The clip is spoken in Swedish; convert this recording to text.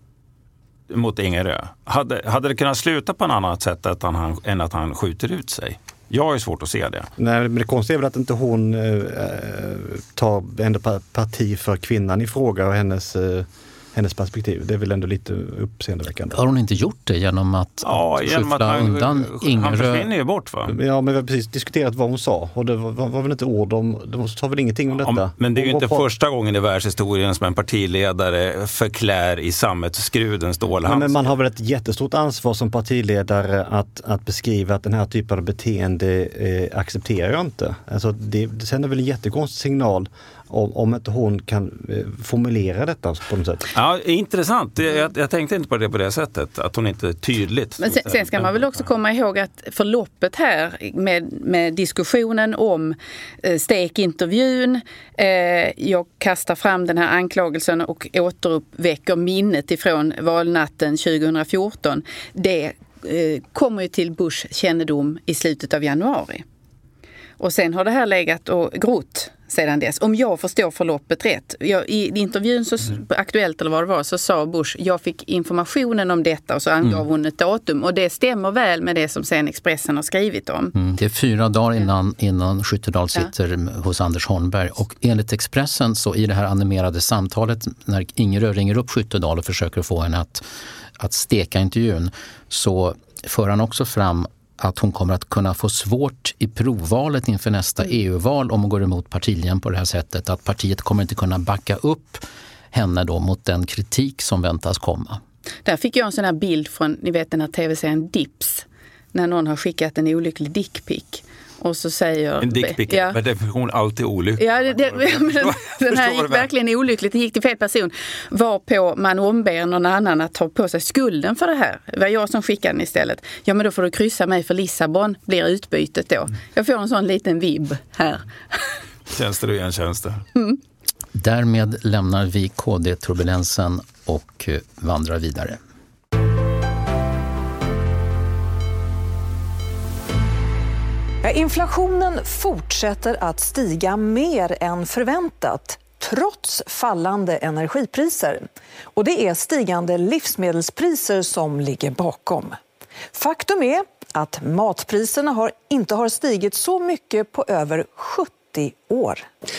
mot Ingerö. Hade, hade det kunnat sluta på ett annat sätt att han, än att han skjuter ut sig? Jag har svårt att se det. Nej, men det konstiga är väl att inte hon eh, eh tar ändå parti för kvinnan i fråga och hennes eh, hennes perspektiv. Det är väl ändå lite uppseendeväckande. Har hon inte gjort det genom att ja, genom att han, undan Ingerö? Han försvinner ju bort va? Ja, men vi har precis diskuterat vad hon sa och det var, var väl inte ord om, de sa väl ingenting om detta. Ja, men det är ju inte första gången i världshistorien som en partiledare förklär i sammetsskruden stålhandskar. Men man har väl ett jättestort ansvar som partiledare att, att beskriva att den här typen av beteende eh, accepterar jag inte. Alltså det, det sänder väl en jättekonstig signal om, om inte hon kan eh, formulera detta på något sätt. Ja, intressant. Jag, jag, tänkte inte på det på det sättet, att hon inte tydligt... Men sen, sen ska man väl också komma ihåg att förloppet här med, med diskussionen om eh, stekintervjun, eh, jag kastar fram den här anklagelsen och återuppväcker minnet ifrån valnatten 2014. Det eh, kommer ju till Bush kännedom i slutet av januari. Och sen har det här legat och grott sedan dess. Om jag förstår förloppet rätt. Jag, I intervjun, så, mm. Aktuellt eller vad det var, så sa Bush jag fick informationen om detta och så angav mm. hon ett datum. Och det stämmer väl med det som sen Expressen har skrivit om. Mm. Det är fyra dagar innan, innan Skyttedal sitter ja. hos Anders Holmberg. Och enligt Expressen så i det här animerade samtalet när Ingerö ringer upp Skyttedal och försöker få henne att, att steka intervjun så för han också fram att hon kommer att kunna få svårt i provvalet inför nästa mm. EU-val om hon går emot partilinjen på det här sättet. Att partiet kommer inte kunna backa upp henne då mot den kritik som väntas komma. Där fick jag en sån här bild från ni vet den här tv-serien Dips. När någon har skickat en olycklig dickpic och så säger... En dickpic ja. per definition alltid olycklig. Ja, det, det, den, den här gick verkligen olyckligt. Det gick till fel person. Varpå man omber någon annan att ta på sig skulden för det här. Det var jag som skickade den istället. Ja, men då får du kryssa mig för Lissabon, blir utbytet då. Jag får en sån liten vibb här. Tjänster och gentjänster. Mm. Därmed lämnar vi KD-turbulensen och eh, vandrar vidare. Inflationen fortsätter att stiga mer än förväntat trots fallande energipriser. Och det är stigande livsmedelspriser som ligger bakom. Faktum är att matpriserna har, inte har stigit så mycket på över 70 år.